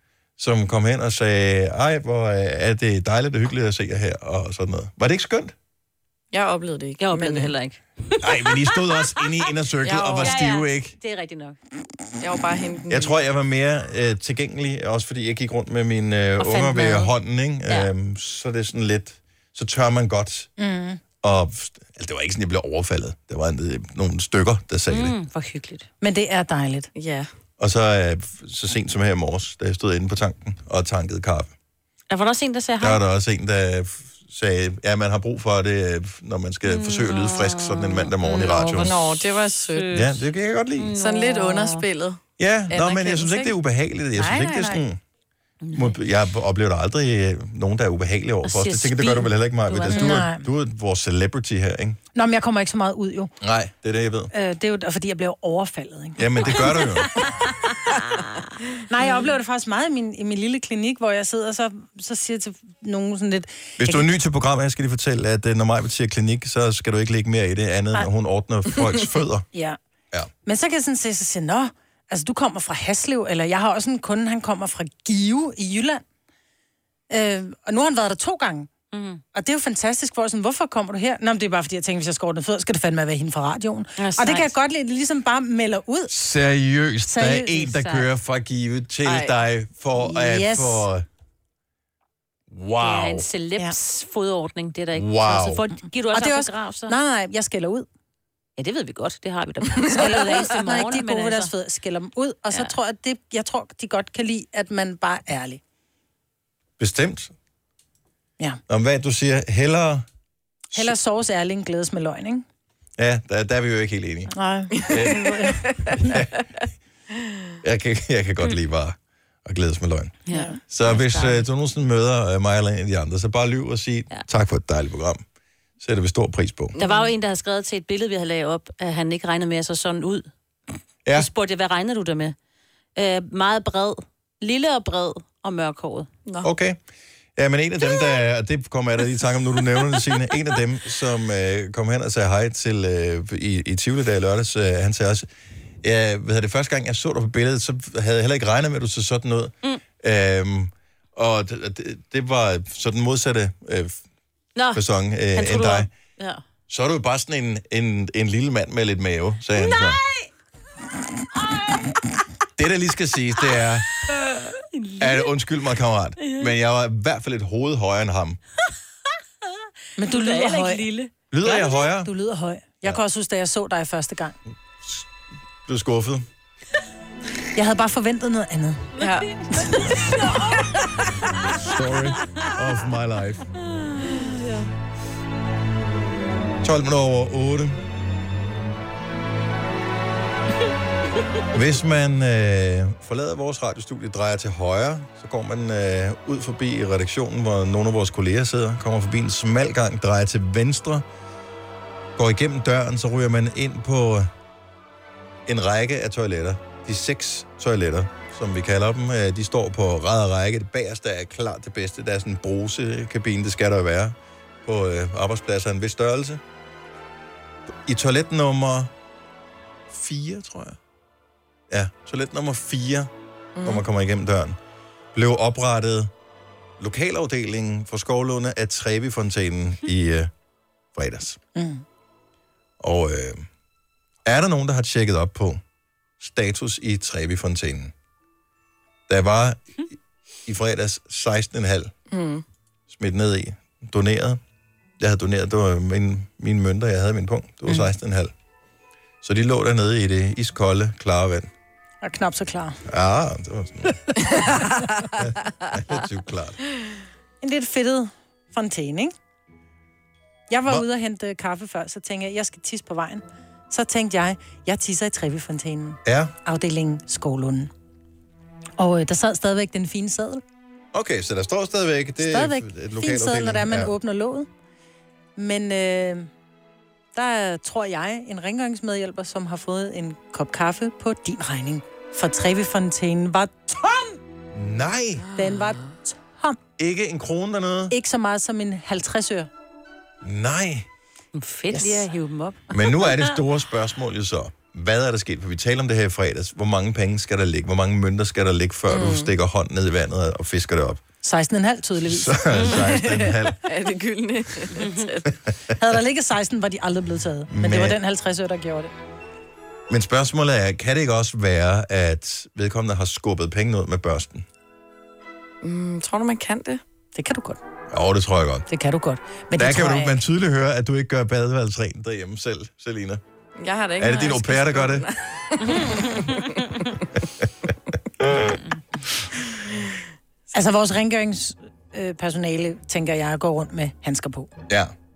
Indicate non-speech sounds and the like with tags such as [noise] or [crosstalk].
Som kom hen og sagde, ej, hvor øh, er det dejligt og hyggeligt at se jer her, og sådan noget. Var det ikke skønt? Jeg oplevede det ikke. øh, Jeg oplevede det heller ikke. [laughs] Nej, men I stod også inde i Inner Circle og var stive, ikke? Det er rigtigt nok. Jeg var bare henten. Jeg tror, jeg var mere øh, tilgængelig, også fordi jeg gik rundt med mine øh, Og fandt unger ved mad. hånden, ikke? Ja. Øhm, så er det er sådan lidt, så tør man godt. Mm. Og altså, det var ikke sådan, jeg blev overfaldet. Der var en, nogle stykker, der sagde mm. det. Mm, hvor hyggeligt. Men det er dejligt. Ja. Og så, øh, så sent som her i morges, da jeg stod inde på tanken og tankede kaffe, Der var der også en, der sagde der var hej. der også en, der øh, sagde, ja, man har brug for det, øh, når man skal forsøge at lyde frisk sådan en mandag morgen i radioen. Mm. Nå, det var sødt. Ja, det kan jeg godt lide. Sådan lidt underspillet. Ja, nå, men jeg Anerkendelse, synes ikke, det er ikke? ubehageligt. Jeg synes Nej, ikke, det er nej, sådan... Må- Jeg oplever der aldrig øh, nogen, der er ubehagelige over Og for os. siger Det tænker, det gør du vel heller ikke, Maja. Du Du, er- altså, du, er, Nej. du er vores celebrity her, ikke? Nå, men jeg kommer ikke så meget ud, jo. Nej, det er det, jeg ved. Øh, det er jo fordi, jeg blev overfaldet, ikke? Jamen, det gør du jo. Nej, Mm. jeg oplever det faktisk meget i min, i min lille klinik, hvor jeg sidder, og så, så siger jeg til nogen sådan lidt... Hvis jeg du er kan- ny til programmet, jeg skal lige fortælle, at øh, når Maja siger klinik, så skal du ikke lægge mere i det andet, Nej. end at hun ordner [laughs] folks fødder. Ja. Ja. Men så kan jeg sådan se, så siger, nå, altså du kommer fra Haslev, eller jeg har også en kunde, han kommer fra Give i Jylland. Øh, og nu har han været der to gange. Mm. Og det er jo fantastisk, hvor jeg sådan, hvorfor kommer du her? Nå, men det er bare fordi, jeg tænkte, hvis jeg skal ordne fødder, skal det fandme være hende fra radioen. Ja, og det kan jeg godt lide, at det ligesom bare melder ud. Seriøst, der er Seriøst, en, der sejt. kører fra Give til Ej. dig for at Yes. få... Det er Wow. en celebs ja. fodordning, det er der ikke. Wow. Så, så får, giver du Og også, det er også- autograf, så? Nej, nej, jeg skælder ud. Ja, det ved vi godt. Det har [laughs] vi da. skælder Skælder ud hver eneste Nej, morgen, de er gode men ved deres altså- fødder, skælder dem ud. Og så Ja. tror jeg, at det, jeg tror, de godt kan lide, at man bare er ærlig. Bestemt. Ja. Om hvad du siger, hellere... Heller soves ærlig end glædes med løgn, ikke? Ja, der, der er vi jo ikke helt enige. Nej. Jeg kan, jeg kan godt lide bare at glædes med løgn. [laughs] ja. Så hvis øh, du nogensinde møder øh, mig eller en af de andre, så bare lyv og sig ja. tak for et dejligt program. Sætter vi stor pris på. Der var jo en, der havde skrevet til et billede, vi havde lavet op, at han ikke regnede med at så sådan ud. Ja. Så spurgte jeg, hvad regner du der med? Øh, meget bred. Lille og bred og mørkhåret. Nå. Okay. Ja, men en af dem, der, er- og det kommer jeg da lige i tanke om, nu du nævner det, Signe, en af dem, som øh, kom hen og sagde hej til øh, i, i Tivoli dag i lørdags, øh, han sagde også, ja, hvad hedder det, første gang jeg så dig på billedet, så havde jeg heller ikke regnet med, at du så sådan ud. Mm. Øhm, og det, det- det var så den modsatte øh, Nå, fasong øh, han end troede, du dig. var- Ja. Så er du jo bare sådan en, en, en lille mand med lidt mave, sagde han så. Det, der lige skal siges, det er, at undskyld mig, kammerat, men jeg var i hvert fald et hoved højere end ham. Men du er lyder heller ikke høj. lille. Lyder jeg højere? Du lyder høj. Jeg kan også huske, da jeg så dig første gang. Blev skuffet. Jeg havde bare forventet noget andet. Ja. Story of my life. 12 minutter over 8. Hvis man øh, forlader vores radiostudie, drejer til højre, så går man øh, ud forbi redaktionen, hvor nogle af vores kolleger sidder, kommer forbi en smal gang, drejer til venstre, går igennem døren, så ryger man ind på en række af toiletter. De seks toiletter, som vi kalder dem, øh, de står på ræd og række. Det bagerste er klart det bedste. Der er sådan en brusekabine, det skal der jo være, på øh, arbejdspladser af en vis størrelse. I toilet nummer 4, tror jeg. Ja, toilet nummer 4, mm. når man kommer igennem døren, blev oprettet lokalafdelingen for skovlåne af Trevi-fontænen i øh, fredags. Mm. Og øh, er der nogen, der har tjekket op på status i Trevi-fontænen? Der var i- i fredags 16,5 Mm. smidt ned i, doneret. Jeg havde doneret, det var min, mine mønter, jeg havde i min punkt. Det Mm. var 16,5. Så de lå dernede i det iskolde, klare vand. Jeg er knap så klar. Ja, det var sådan relativt [laughs] klart. En lidt fedtet fontæne, ikke? Jeg var ude og hente kaffe før, så tænkte jeg, jeg skal tisse på vejen. Så tænkte jeg, jeg tisser i Trevifontænen. Ja, Afdelingen Skovlunden. Og øh, der sad stadigvæk den fine sædel. okay, så der står stadigvæk, det stadigvæk er et fin lokalt sædel, når det er, man ja. ja. åbner låget. Men øh, der er, tror jeg, en rengøringsmedhjælper, som har fået en kop kaffe på din regning. For Trevifontænen var tom! Nej, Den var tom. ikke en krone dernede. Ikke så meget som en 50 øre. Nej. Fedt yes. lige at hive dem op. Men nu er det store spørgsmål jo så, hvad er der sket? For vi taler om det her i fredags. Hvor mange penge skal der ligge? Hvor mange mønter skal der ligge, før mm. du stikker hånden ned i vandet og fisker det op? 16,5 tydeligvis. Så 16,5. Er det gyldne? [laughs] Havde der ligget 16, var de aldrig blevet taget. Men, Men det var Men- den 50 øre, der gjorde det. Men spørgsmålet er, kan det ikke også være, at vedkommende har skubbet penge ud med børsten? Mm, tror du, man kan det? Det kan du godt. Jo, det tror jeg godt. Det kan du godt. Men der det kan tror du, jeg man tydeligt høre, at du ikke gør badeværelsesrent derhjemme selv, Selina. Jeg har da ikke Er det din au pair, der gør det? [laughs] Altså, vores rengøringspersonale, tænker jeg, går rundt med handsker på. Ja.